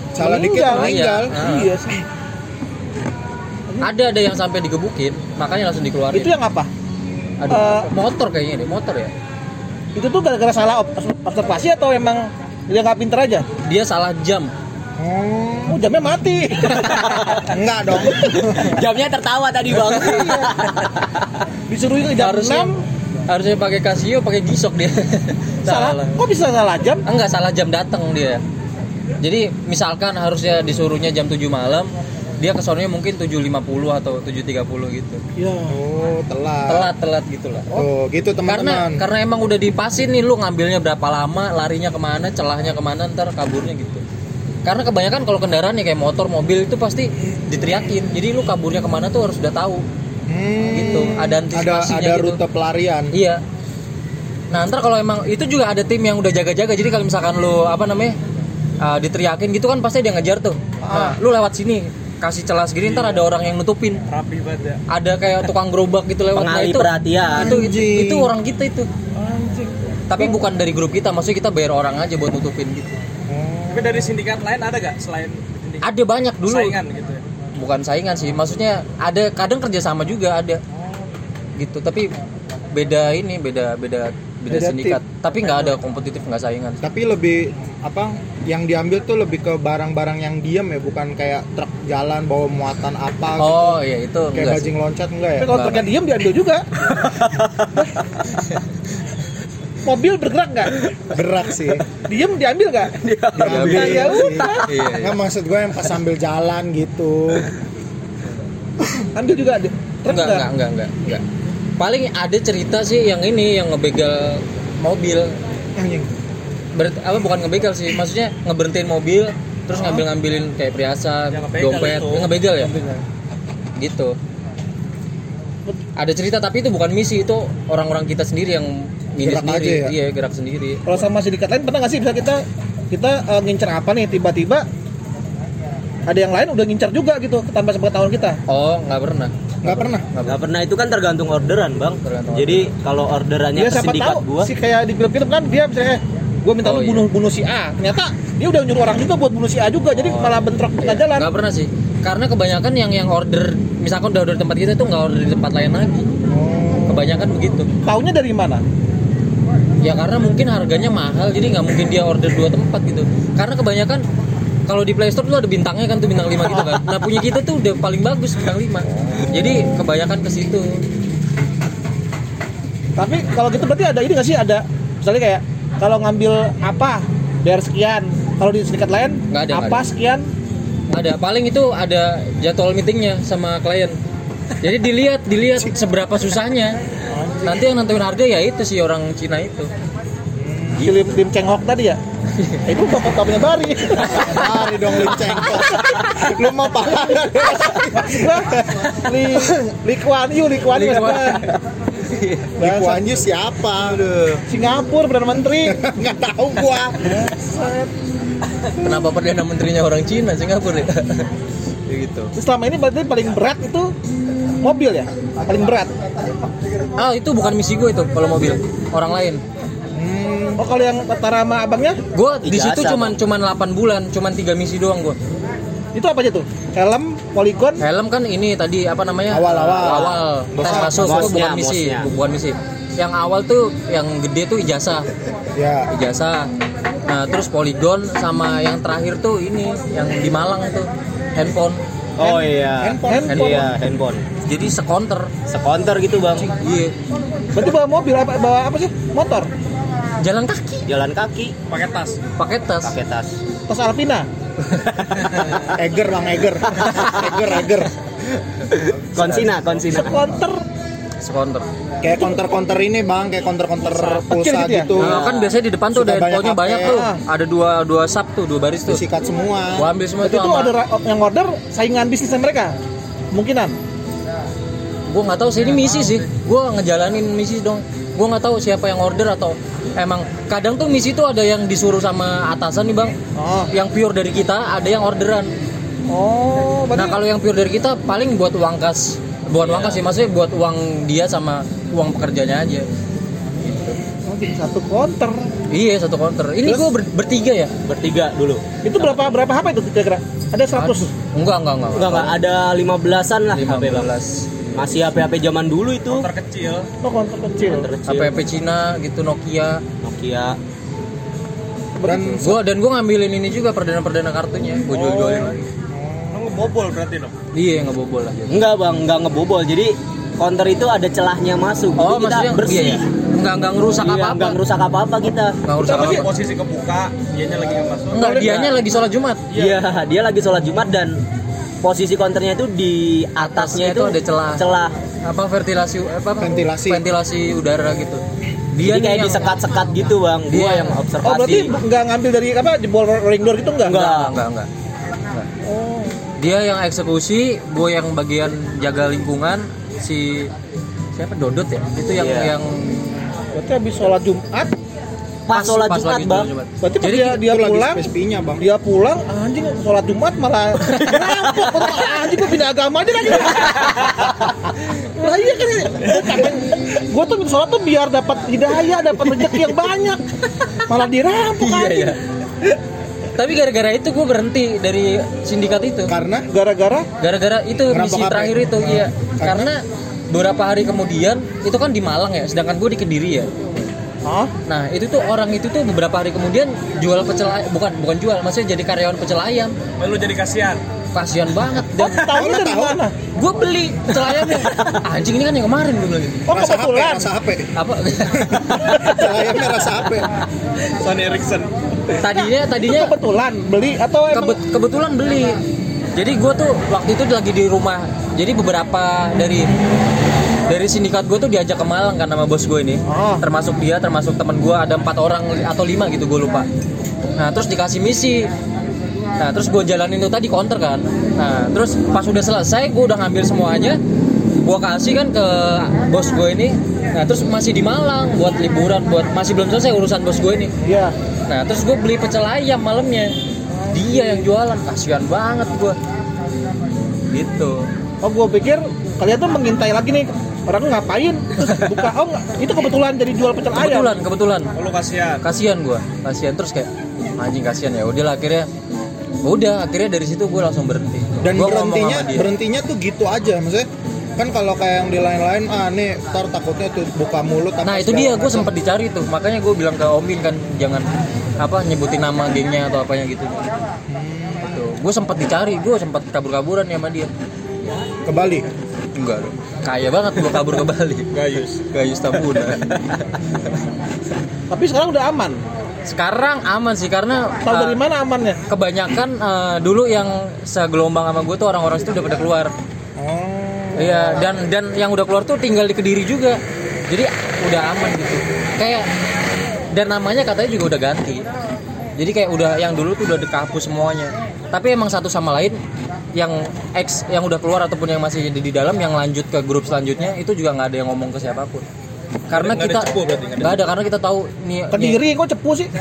Salah dikit Iya. meninggal. Ah. Iya sih. ada ada yang sampai digebukin makanya langsung dikeluarin Itu yang apa? Aduh, eh, motor kayaknya deh motor ya Itu tuh gara-gara salah ob- observasi atau emang dia nggak pinter aja? dia salah jam Hmm, Oh jamnya mati. enggak dong. Jamnya tertawa tadi bang. Disuruh jam harusnya 6 harusnya pakai Casio pakai gisok dia Ah, salah. Kok bisa salah jam? enggak salah jam datang dia jadi misalkan harusnya disuruhnya jam 7 malam dia kesononya mungkin 7.50 atau 7.30 gitu Iya. Ya. Oh, Ah. telat. telat telat gitulah Oh, gitu karena teman-teman. karena emang udah dipasin nih lu ngambilnya berapa lama larinya kemana celahnya kemana ntar kaburnya gitu karena kebanyakan kalau kendaraan ya kayak motor mobil itu pasti diteriakin jadi lu kaburnya kemana tuh harus udah tahu Hmm, gitu, ada ada antisipasinya ada gitu. rute pelarian. Iya. Nah ntar kalau emang itu juga ada tim yang udah jaga-jaga. Jadi kalau misalkan lo apa namanya uh, diteriakin gitu kan pasti dia ngejar tuh. Nah, lu lewat sini kasih celah segini ntar ada orang yang nutupin. Rapi banget ya. Ada kayak tukang gerobak gitu lewat. Nah, Pengalih itu, perhatian. itu, itu itu orang kita itu. Tapi bukan dari grup kita. Maksudnya kita bayar orang aja buat nutupin gitu. Tapi dari sindikat lain ada gak selain sindikat Ada banyak dulu. saingan gitu ya? Bukan saingan sih. Maksudnya ada kadang kerjasama juga ada. Gitu. Tapi beda ini beda beda beda, Beda tim. sindikat. Tapi nggak ada kompetitif nggak saingan. Tapi lebih apa yang diambil tuh lebih ke barang-barang yang diam ya, bukan kayak truk jalan bawa muatan apa gitu. Oh iya itu Kayak enggak sih. bajing loncat enggak ya? Tapi kalau truknya diem diambil juga. Mobil bergerak nggak? Gerak sih. Diem diambil nggak? Diambil Nah, ya sih. udah. Iya, iya. Nggak maksud gue yang pas sambil jalan gitu. Ambil juga. Truk Enggak, enggak, enggak, enggak, enggak. Paling ada cerita sih yang ini yang ngebegal mobil. Eh, Anjing. Ber- apa bukan ngebegal sih, maksudnya ngeberhentiin mobil terus ngambil-ngambilin kayak perhiasan, Ya, ngebegal dompet, itu. ngebegal ya? Gitu. Ada cerita tapi itu bukan misi, itu orang-orang kita sendiri yang ini Gerak sendiri, aja ya? iya gerak sendiri. Kalau sama sindikat lain pernah nggak sih bisa kita kita eh, ngincer apa nih tiba-tiba ada yang lain udah ngincer juga gitu tanpa sepengetahuan kita. Oh, nggak pernah. Nggak pernah. Gak pernah itu kan tergantung orderan bang. Tergantung Jadi kalau orderannya Dia ke Iya, siapa sindikat tahu gua, si kayak di film-film kan dia misalnya gue minta Oh, lu iya. bunuh bunuh si A. Ternyata dia udah nyuruh orang juga buat bunuh si A juga. Oh, Jadi malah bentrok di tengah jalan. Iya. Nggak pernah sih. Karena kebanyakan yang yang order misalkan udah order di tempat kita itu nggak order di tempat lain lagi. Kebanyakan begitu. Taunya dari mana? ya karena mungkin harganya mahal jadi nggak mungkin dia order dua tempat gitu karena kebanyakan kalau di Play Store tuh ada bintangnya kan tuh bintang 5 gitu kan nah punya kita tuh udah paling bagus bintang 5 jadi kebanyakan ke situ Tapi kalau gitu berarti ada ini nggak sih ada misalnya kayak kalau ngambil apa bayar sekian, kalau di serikat lain Nggak ada, apa nggak sekian ada paling itu ada jadwal meetingnya sama klien jadi dilihat dilihat seberapa susahnya nanti yang nentuin harga ya itu si orang Cina itu film film cengok tadi ya. itu bapak bapaknya Bari. Lari dong lu cengkok. lu mau paham nggak? Maksud gua, Li Li Kuan Yew, Li Kuan Yew, Li maksud Kuan. gua. Di Kuan Yu siapa? Aduh. Singapura perdana menteri. Nggak tahu gua. kenapa perdana menterinya orang Cina Singapura ya Ya gitu Selama ini berarti paling berat itu mobil ya, paling berat. ah itu bukan misi gue itu kalau mobil orang lain Oh kalau yang setara sama abangnya gue di situ Ijazah, cuman cuman 8 bulan cuman tiga misi doang gue itu apa aja tuh? Helm, poligon, helm kan ini tadi apa namanya Awal-awal. awal tes Bosnya, masuk itu bosnya, bukan misi bosnya. bu- bukan misi yang awal tuh yang gede tuh ijazah Ya. ijazah nah terus poligon sama yang terakhir tuh ini yang di Malang tuh handphone Oh iya. handphone. Handphone. Iya, handphone. jadi sekonter Sekonter gitu, Bang. iya berarti bawa mobil apa bawa apa sih? Motor, jalan kaki Jalan kaki, pakai tas pakai tas pakai tas. tas Alpina. Eger bang Eger. Eger Eger. Konsina, konsina. Sekonter sekonter Kayak konter-konter ini bang, kayak konter-konter gitu pulsa ya? gitu. Nah, kan biasanya di depan tuh Sudah ada handphonenya banyak, banyak tuh pakai. ada dua dua sub tuh dua baris tuh Disikat semua. gua ambil semua Berarti itu itu sama- ada ra- yang order saingan bisnisnya mereka. Mungkinan. gue nggak tahu sih ini misi sih gue ngejalanin misi dong gue nggak tahu siapa yang order atau emang kadang tuh misi tuh ada yang disuruh sama atasan nih bang Oh. yang pure dari kita ada yang orderan Oh, nah berarti kalau yang pure dari kita paling buat uang kas buat uang kas sih maksudnya buat uang dia sama uang pekerjanya aja Oh, jadi satu konter. iya satu counter ini gue bertiga ya Bertiga dulu. Itu berapa berapa HP itu kira-kira? Ada 100. enggak enggak enggak, Enggak, enggak ada 15-an lah HP, Bang. 15 Masih HP-HP zaman dulu itu. motor kecil Oh, konter kecil. Terkecil. HP HP Cina gitu Nokia Nokia. Dan gua dan gua ngambilin ini juga perdana perdana kartunya gua jual jualin lagi lu ngebobol berarti dong iya ngebobol lah Enggak, Bang, enggak ngebobol. Jadi counter itu ada celahnya masuk. Jadi Oh, kita maksudnya bersih. iya, ya? Enggak enggak ngerusak Iya, apa-apa. enggak ngerusak apa-apa kita. Enggak ngerusak Tapi apa-apa. posisi kebuka dianya lagi nggak masuk Enggak, dianya lagi sholat Jumat. Iya, dia lagi sholat Jumat dan posisi konternya itu di atasnya Atasnya itu itu, ada celah. Celah. Apa ventilasi apa apa? Ventilasi. Ventilasi udara gitu. Dia Jadi nih kayak yang- disekat-sekat gitu, Bang. Gua Iya. yang observasi. Oh, berarti nggak ngambil dari apa jebol rolling door gitu nggak? Oh, Nggak. Enggak, enggak, enggak. Enggak. Dia yang eksekusi, gue yang bagian jaga lingkungan, si siapa Dodot ya? Itu yang Iya. yang Berarti habis sholat Jumat, pas sholat pas Jumat, lagi Bang. Jumat. berarti Jadi gitu. dia dia itu lagi pulang. SPSP-nya bang. Dia pulang, anjing sholat Jumat malah ngerampok. Kok anjing gue pindah agama aja lagi. Lah iya kan. Gue tuh sholat tuh biar dapat hidayah, dapat rezeki yang banyak. Malah dirampok Iya, anjing. iya. Tapi gara-gara itu gue berhenti dari sindikat itu. Karena Gara-gara gara-gara itu Ngerampok misi apa? terakhir itu iya karena beberapa hari kemudian itu kan di Malang ya sedangkan gue di Kediri ya Hah? nah itu tuh orang itu tuh beberapa hari kemudian jual pecel ay- bukan bukan jual maksudnya jadi karyawan pecel ayam Lah, lu jadi kasihan kasihan banget dan Tahu lu dari mana? gue beli pecel ayamnya anjing ini kan yang kemarin gue bilang gitu Oh rasa HP, kebetulan. rasa HP. apa Sayangnya rasa HP. Sony Ericsson tadinya Itu tadinya kebetulan beli atau Oh, emang Iya. Kebet- kebetulan beli jadi gue tuh waktu itu lagi di rumah jadi beberapa dari dari sindikat gue tuh diajak ke Malang kan sama bos gue ini Oh. termasuk dia termasuk teman gue ada empat orang atau lima gitu gue lupa nah terus dikasih misi nah terus gue jalanin itu tadi counter kan nah terus pas udah selesai gue udah ngambil semuanya gue kasih kan ke bos gue ini nah terus masih di Malang buat liburan buat masih belum selesai urusan bos gue ini Iya. Nah terus gue beli pecel ayam malamnya Dia yang jualan, kasihan banget gue Gitu Oh gue pikir kalian tuh mengintai lagi nih orang ngapain terus buka oh nggak. itu kebetulan jadi jual pecel ayam Kebetulan, kebetulan Oh, lu kasihan Kasihan gue, kasihan Terus kayak, anjing kasihan ya Udah lah akhirnya Udah, akhirnya dari situ gue langsung berhenti Dan Gua ngomong berhentinya sama dia. berhentinya tuh gitu aja maksudnya kan kalau kayak yang di lain-lain ah nih ntar takutnya tuh buka mulut apa Nah itu segala dia gue macam. sempat dicari tuh makanya gue bilang ke Omin kan jangan apa nyebutin nama gengnya atau apanya gitu. Gue sempat dicari, gue sempat kabur-kaburan ya sama dia. ke Bali Enggak dong. Kaya banget gue kabur ke Bali. Gayus. Gayus Tabuna. Tapi sekarang udah aman. Sekarang aman sih karena Tahu uh, dari mana amannya? kebanyakan uh, dulu yang segelombang sama gue tuh orang-orang itu udah pada keluar. oh Iya dan dan yang udah keluar tuh tinggal di kediri juga. Jadi udah aman gitu. Kayak dan namanya katanya juga udah ganti. Jadi kayak udah yang dulu tuh udah dikapus semuanya. Tapi emang satu sama lain yang ex yang udah keluar ataupun yang masih di, di dalam yang lanjut ke grup selanjutnya itu juga nggak ada yang ngomong ke siapapun. Karena Nggak ada kita cepu berarti, nggak ada nggak ada karena kita tahu nih nih- Kediri kok cepu sih?